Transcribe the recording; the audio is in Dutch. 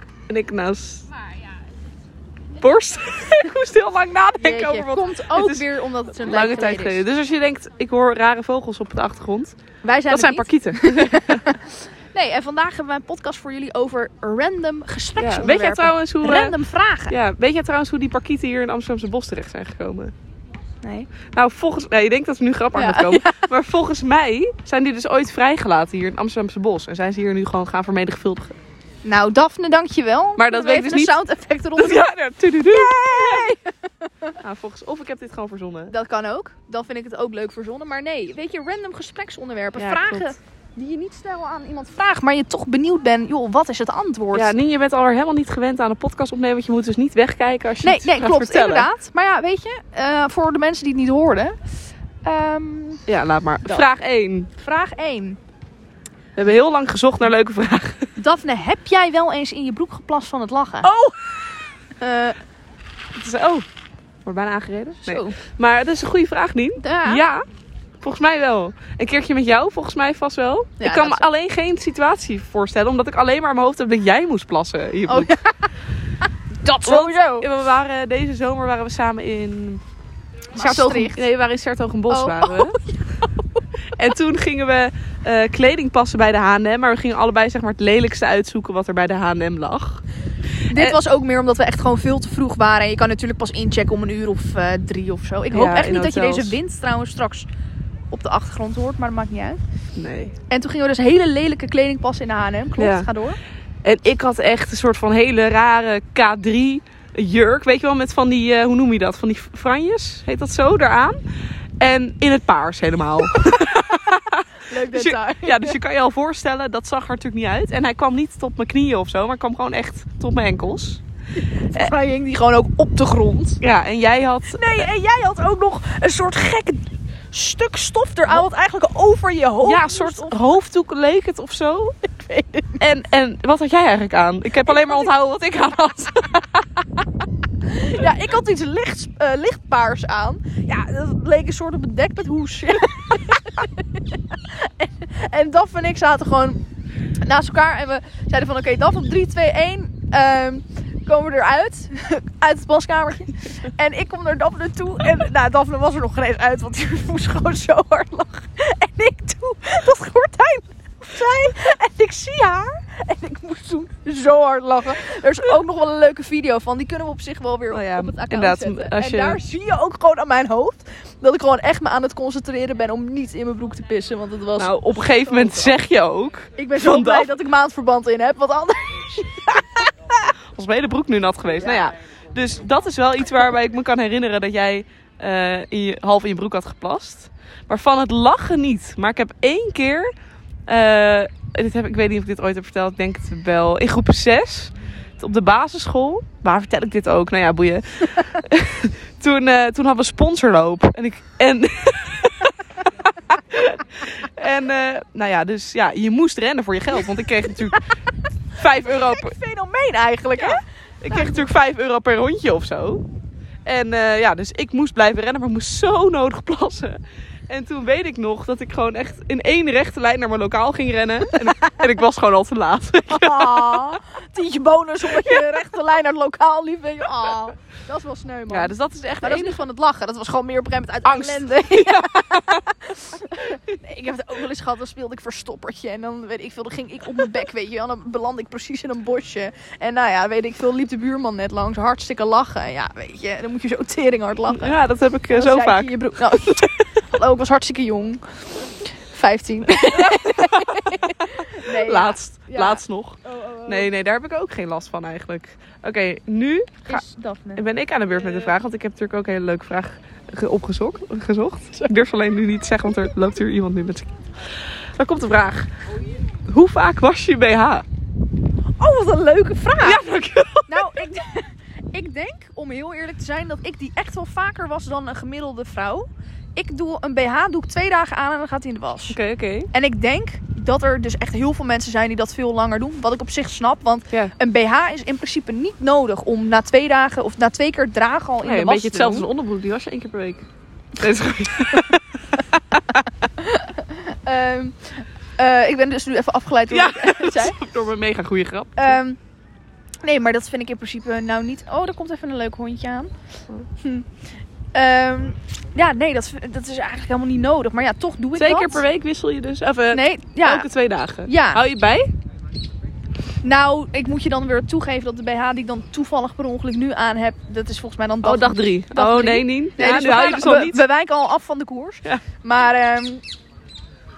en ik naast... Borst. ik moest heel lang nadenken Jeetje, over wat... komt ook het is weer omdat het een Lange tijd geleden. Dus als je denkt, ik hoor rare vogels op de achtergrond. Wij zijn dat er zijn niet. parkieten. Nee, en vandaag hebben wij een podcast voor jullie over random Ja. Weet jij gespreksonderwerpen. trouwens hoe... eh, Random vragen. ja, weet jij trouwens hoe die parkieten hier in Amsterdamse Bos terecht zijn gekomen? Nee. Nou, volgens mij, ik denk dat we nu grap aan Ja. gaan komen. Maar volgens mij zijn die dus ooit vrijgelaten hier in het Amsterdamse bos. En zijn ze hier nu gewoon gaan vermenigvuldigen. Nou, Daphne, dankjewel. Maar dat We weet ik even dus een niet. sound effect eronder. ja, ja, tududu. Nou, volgens, of ik heb dit gewoon verzonnen. Dat kan ook. Dan vind ik het ook leuk verzonnen. Maar nee, weet je, random gespreksonderwerpen. Ja, vragen klopt. die je niet snel aan iemand vraagt, maar je toch benieuwd bent. Joh, wat is het antwoord? Ja, Nien, je bent alweer helemaal niet gewend aan een podcast opnemen. Want je moet dus niet wegkijken als je nee, het nee, gaat klopt. vertellen. Inderdaad. Maar ja, weet je, eh, voor de mensen die het niet hoorden. ehm, Ja, laat maar. Dan. Vraag 1. vraag 1. We hebben heel lang gezocht naar leuke vragen. Daphne, heb jij wel eens in je broek geplast van het lachen? Oh! Eh, Het is, oh, wordt bijna aangereden. Nee. zo. Maar het is een goede vraag, Nien. Ja. Ja, volgens mij wel. Een keertje met jou, volgens mij vast wel. Ja, ik kan me dat alleen geen situatie voorstellen, omdat ik alleen maar in mijn hoofd heb dat jij moest plassen. in je Oh, broek. Dat Want- sowieso. Ja, We waren, eh, deze zomer waren we samen in... Maastricht. Nee, we waren in Sertogenbos. Oh. Waren we. En toen gingen we eh, kleding passen bij de H&M. Maar we gingen allebei zeg maar, het lelijkste uitzoeken wat er bij de H&M lag. Dit Eh, was ook meer omdat we echt gewoon veel te vroeg waren. En je kan natuurlijk pas inchecken om een uur of eh, drie of zo. Ik hoop Ja, echt in niet dat je hotels. deze wind trouwens straks op de achtergrond hoort, maar dat maakt niet uit. Nee. En toen gingen we dus hele lelijke kleding passen in de H&M. Klopt, Ja. ga door. En ik had echt een soort van hele rare K3 jurk. Weet je wel, met van die, eh, hoe noem je dat? Van die franjes, heet dat zo, daaraan. En in het paars helemaal. Leuk Dus je, ja, dus je kan je al voorstellen, dat zag er natuurlijk niet uit. En hij kwam niet tot mijn knieën of zo, maar kwam gewoon echt tot mijn enkels. Vrij hing die gewoon ook op de grond. Ja, en jij had... Nee, en jij had ook nog een soort gek stuk stof eraan, wat eigenlijk over je hoofd ja, een soort hoofddoek leek het of zo. Ik weet het En, en wat had jij eigenlijk aan? Ik heb alleen maar onthouden wat ik aan had. Ja, ik had iets lichts, eh, lichtpaars aan. Ja, dat leek een soort op een dekbedhoes. Ja. en, en Daf en ik zaten gewoon naast elkaar. En we zeiden van, oké, Daf op 3, 2, 1... ehm, komen we eruit. uit het paskamertje. En ik kom naar Daphne toe. En nou, Daphne was er nog geen eens uit, want die moest gewoon zo hard lachen. En ik doe dat gordijn opzij. En ik zie haar. En ik moest toen zo hard lachen. Er is ook nog wel een leuke video van. Die kunnen we op zich wel weer Oh ja, op het account inderdaad, zetten. als je- En daar zie je ook gewoon aan mijn hoofd... dat ik gewoon echt me aan het concentreren ben om niet in mijn broek te pissen. Want het was... Nou, op een gegeven moment zeg je ook... ik ben zo van blij Daf. dat ik maandverband in heb. Want anders... Volgens mij de broek nu nat geweest. Nou ja, dus dat is wel iets waarbij ik me kan herinneren dat jij eh, in je, half in je broek had geplast. Maar van het lachen niet. Maar ik heb één keer, eh, dit heb, ik weet niet of ik dit ooit heb verteld, ik denk het wel, in groep 6 op de basisschool. Waar vertel ik dit ook? Nou ja, boeien. toen, eh, toen hadden we sponsorloop. En ik. En. en eh, nou ja, dus ja, je moest rennen voor je geld. Want ik kreeg natuurlijk 5 euro per, Fenomeen eigenlijk, hè? ik kreeg natuurlijk 5 euro per rondje of zo. En eh, ja, dus ik moest blijven rennen, maar moest zo nodig plassen. En toen weet ik nog dat ik gewoon echt in één rechte lijn naar mijn lokaal ging rennen. En, en ik was gewoon al te laat. Ah, tientje bonus omdat je rechte lijn naar het lokaal liep. En je, ah, dat is wel sneu, man. Ja, dus dat is echt maar dat is één- niet van het lachen. Dat was gewoon meer op een gegeven moment Angst. uit ellende. Ja. nee, ik heb het ook wel eens gehad. Dan speelde ik verstoppertje. En dan, weet ik veel, dan ging ik op mijn bek, weet je. En dan beland ik precies in een bosje. En nou ja, weet ik veel, liep de buurman net langs. Hartstikke lachen. Ja, weet je. Dan moet je zo tering hard lachen. Ja, dat heb ik eh, Dan zo Oh, zei ik vaak. in Je broek. Nou, hallo, ik was hartstikke jong. 15. nee, ja. Laatst. Ja. Laatst nog. Oh, oh, oh. Nee, nee, daar heb ik ook geen last van eigenlijk. Oké, nu ga- Is Daphne. ben ik aan de beurt met de vraag. Want ik heb natuurlijk ook een hele leuke vraag ge- opgezocht. gezocht. Ik durf alleen nu niet te zeggen, want er loopt hier iemand nu met zijn... Daar komt de vraag. Hoe vaak was je BH? Oh, wat een leuke vraag. Ja, dankjewel. Nou, ik, ik denk, om heel eerlijk te zijn, dat ik die echt wel vaker was dan een gemiddelde vrouw. Ik doe een BH, doe ik twee dagen aan en dan gaat hij in de was. Oké, oké. En ik denk dat er dus echt heel veel mensen zijn die dat veel langer doen. Wat ik op zich snap, want Ja. een BH is in principe niet nodig om na twee dagen of na twee keer het dragen al in Nee, de een was beetje te doen. hetzelfde als een onderbroek. Die was je één keer per week. Nee, is goed. Ehm, eh, ik ben dus nu even afgeleid door Ja, wat ik zei. Door een mega goede grap. Ehm, nee, maar dat vind ik in principe nou niet. Oh, daar komt even een leuk hondje aan. Hm. Ehm, ja, nee, dat, is- dat is eigenlijk helemaal niet nodig. Maar ja, toch doe ik Twee dat. keer per week wissel je dus. Of, eh, Nee, ja. elke twee dagen. Ja. Hou je bij? Nou, ik moet je dan weer toegeven dat de BH die ik dan toevallig per ongeluk nu aan heb, dat is volgens mij dan dag, oh, dag drie. dag oh, drie. nee, Nien. Nee, ja, dus nu we, hou je gaan- dus al we- niet. we wijken al af van de koers. Ja. Maar ehm,